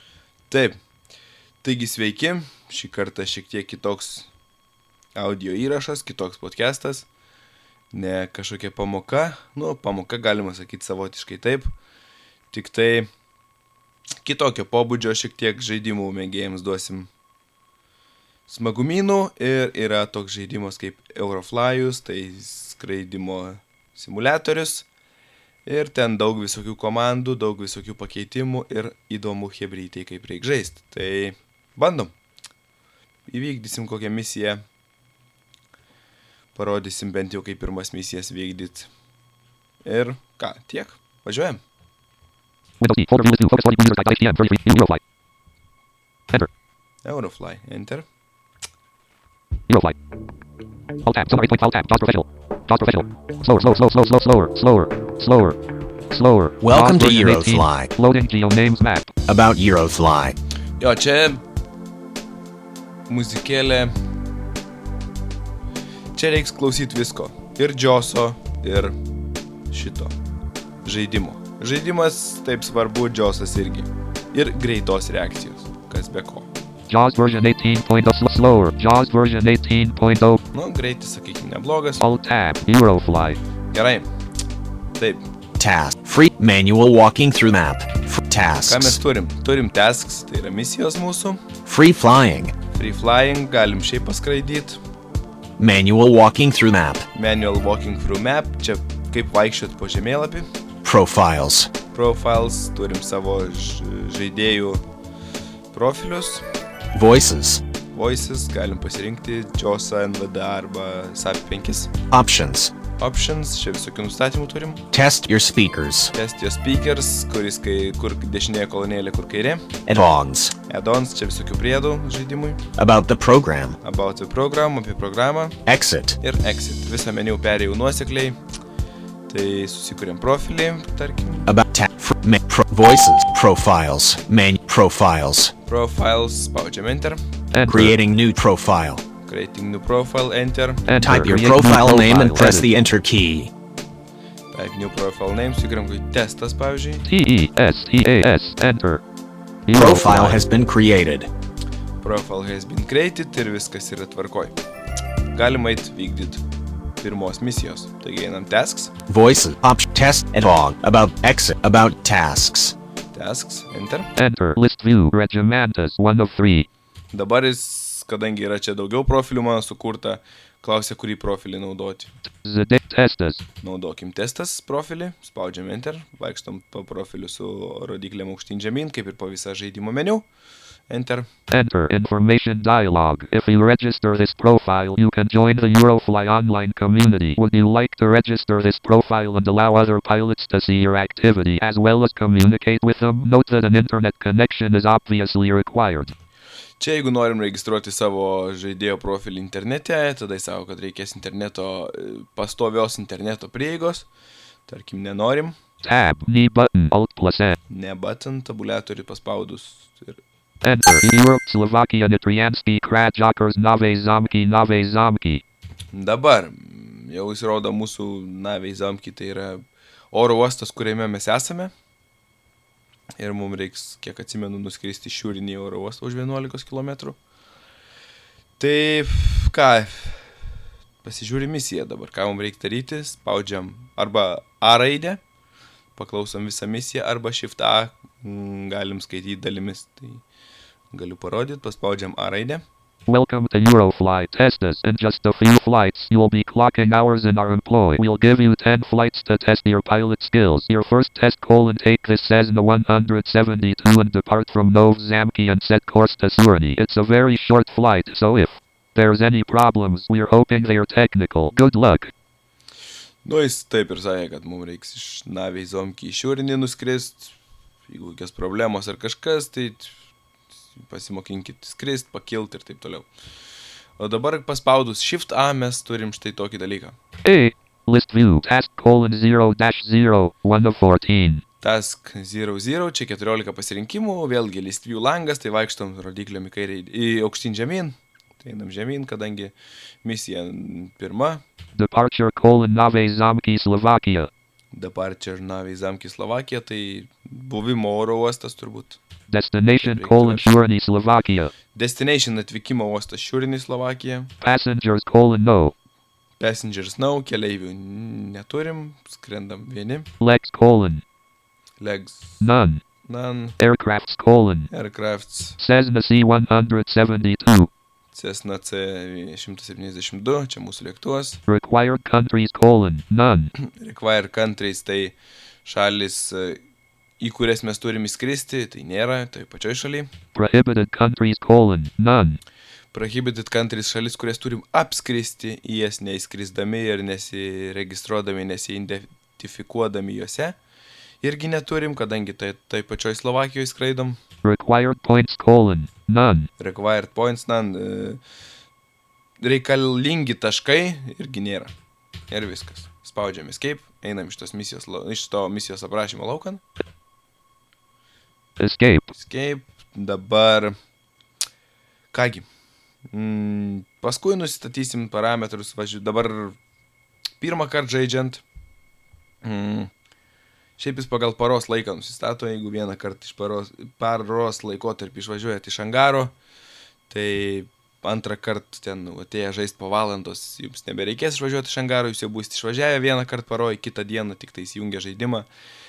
Taip. Taigi sveiki, šį kartą šiek tiek kitoks audio įrašas, kitoks podcastas, ne kažkokia pamoka, nu, pamoka galima sakyti savotiškai taip, tik tai kitokio pobūdžio šiek tiek žaidimų mėgėjams duosim smagumynų ir yra toks žaidimas kaip Euroflyus, tai skraidimo simulatorius. Ir ten daug visokių komandų, daug visokių pakeitimų ir įdomų hebrytai, kaip reikia žaisti. Tai bandom. Įvykdysim kokią misiją. Parodysim bent jau kaip pirmas misijas vykdyti. Ir ką, tiek. Važiuojam. Windows D. Folder view list view. Focus 40 user type HTML 33. Eurofly. Enter. Eurofly. Alt tab. Summary point. Alt tab. JAWS professional. JAWS professional. Slower, slower, slow, slow, slow, slower, slower, slower, slower. Welcome to version 18. Eurofly. Loading GeoNames map. About Eurofly. Jo, čia muzikėlė. Čia reiks klausyti visko. Ir džioso, ir šito žaidimo. Žaidimas taip svarbu, džiosas irgi. Ir greitos reakcijos. Kas be ko. JAWS version 18.0 sl- slower. JAWS version 18.0. Nu, greitis, sakykime, neblogas. Alt tab. Eurofly. Gerai. Taip. Task. Free manual walking through map. F- Ką mes tasks. turim? Turim tasks, tai yra misijos mūsų. Free flying. Free flying, galim šiaip paskraidyti. Manual walking through map. Manual walking through map, čia kaip vaikščiot po žemėlapį. Profiles. Profiles, turim savo žaidėjų profilius. Voices. Voices, galim pasirinkti JOSA, NVD arba SAP5. Options. Options, čia visokių nustatymų turim. Test your speakers. Test your speakers, kuris kai, kur dešinėje kolonėlė, kur kairė. Add-ons. Add-ons, čia visokių priedų žaidimui. About the program. About the program, apie programą. Exit. ir exit. Visą meniu perėjau nuosekliai. Tai susikūrėm profilį, tarkim. About ta- fr- ma- pro- voices. Profiles. Man profiles. Profiles, spaudžiam enter. Enter. Creating new profile. Creating new profile, enter. Enter. Type your Create new profile name and profile. press Edit. the enter key. Type new profile name, sukūrėm kaip testas, pavyzdžiui. T E S T A S. Enter. Profile Eurofly. has been created. Profile has been created ir viskas yra tvarkoj. Galima eit vykdyti pirmos misijos. Taigi einam tasks, Voices. Option. Test. Add-on. About exit. About tasks. tasks, enter. Enter. List view. Regimentas. One of three. Dabar jis, kadangi yra čia daugiau profilių mano sukurta, klausia, kurį profilį naudoti. The testas. Naudokim testas profilį, spaudžiam enter, vaikštom po profiliu su rodiklėm aukštyn žemyn, kaip ir po visą žaidimo meniu. Enter. Enter information dialog. If you register this profile, you can join the Eurofly online community. Would you like to register this profile and allow other pilots to see your activity as well as communicate with them? Note that an internet connection is obviously required. Čia jeigu norim registruoti savo žaidėjo profilį internete, tada jis sako, kad reikės interneto, e, pastovios interneto prieigos. Tarkim, nenorim, Tab. Knee button. Alt plus N. ne button tabuliatorių paspaudus. Ir Enter. Europe, Slovakia, Nitriansky, Krajokers, Nave Zamki, Nave Zamki. dabar jau jis rodo mūsų naviai zamki, tai yra oro uostas, kuriame mes esame. Ir mums reiks, kiek atsimenu, nuskristi šiūrinį oro uostą už 11 km. Tai ką, pasižiūri misiją dabar, ką mums reikia daryti, spaudžiam arba A raidę, paklausom visą misiją, arba Shift A galim skaityti dalimis. Tai galiu parodyti, paspaudžiam A raidę. Welcome to Eurofly Testas. In just a few flights, you'll be clocking hours in our employ. We'll give you 10 flights to test your pilot skills. Your first test colon take this Cessna 172 and depart from Nov Zamki and set course to Surani. It's a very short flight, so if there's any problems, we're hoping they're technical. Good luck. Nu, jis taip ir sakė, kad mums reiks iš naviai zomkį į nuskrist. Jeigu kokios problemos ar kažkas, tai pasimokinkit skrist, pakilt ir taip toliau. O dabar paspaudus Shift A mes turim štai tokį dalyką. A. List view. Task colon 0 dash 0. 1 of 14. Task 00, čia 14 pasirinkimų, vėlgi list view langas, tai vaikštom rodiklėm į kairę, į aukštyn žemyn. Tai einam žemyn, kadangi misija pirma, Departure colon Nave Zamki, Slovakia. Departure Navi Zamki Slovakija, tai buvimo oro uostas turbūt. Destination colon rašyti. Shurny, Slovakia. Destination atvykimo uostas Šiurinį Slovakiją. Passengers colon no. Passengers now, keleivių neturim, skrendam vieni. Lex colon Legs none. None, Aircrafts colon Aircrafts, Cessna C-172. Cessna C172, čia mūsų lėktuvas. Required countries colon none. Require countries, tai šalis, e, į kurias mes turim įskristi, tai nėra, tai pačioj šaly. Prohibited countries colon none. Prohibited countries šalis, kurias turim apskristi, į jas neįskrisdami ir nesiregistruodami, nesiidentifikuodami juose. Irgi neturim, kadangi tai, tai pačioj Slovakijoje skraidom. Required points colon none. Required points, nan, e, reikalingi taškai irgi nėra. Ir viskas. Spaudžiam escape, einam iš, tos misijos, iš to misijos aprašymo laukan. Escape. Escape, dabar. Kągi. Mm, paskui nusistatysim parametrus, važiuoju. Dabar pirmą kartą žaidžiant. Mm, šiaip jis pagal paros laiką nusistato, jeigu vieną kartą iš paros, paros laikotarpį išvažiuojat iš angaro, tai antrą kartą ten atėję žaisti po valandos, jums nebereikės išvažiuoti iš angaro, jūs jau būsite išvažiavę vieną kartą paroj, kitą dieną tik tai įsijungę žaidimą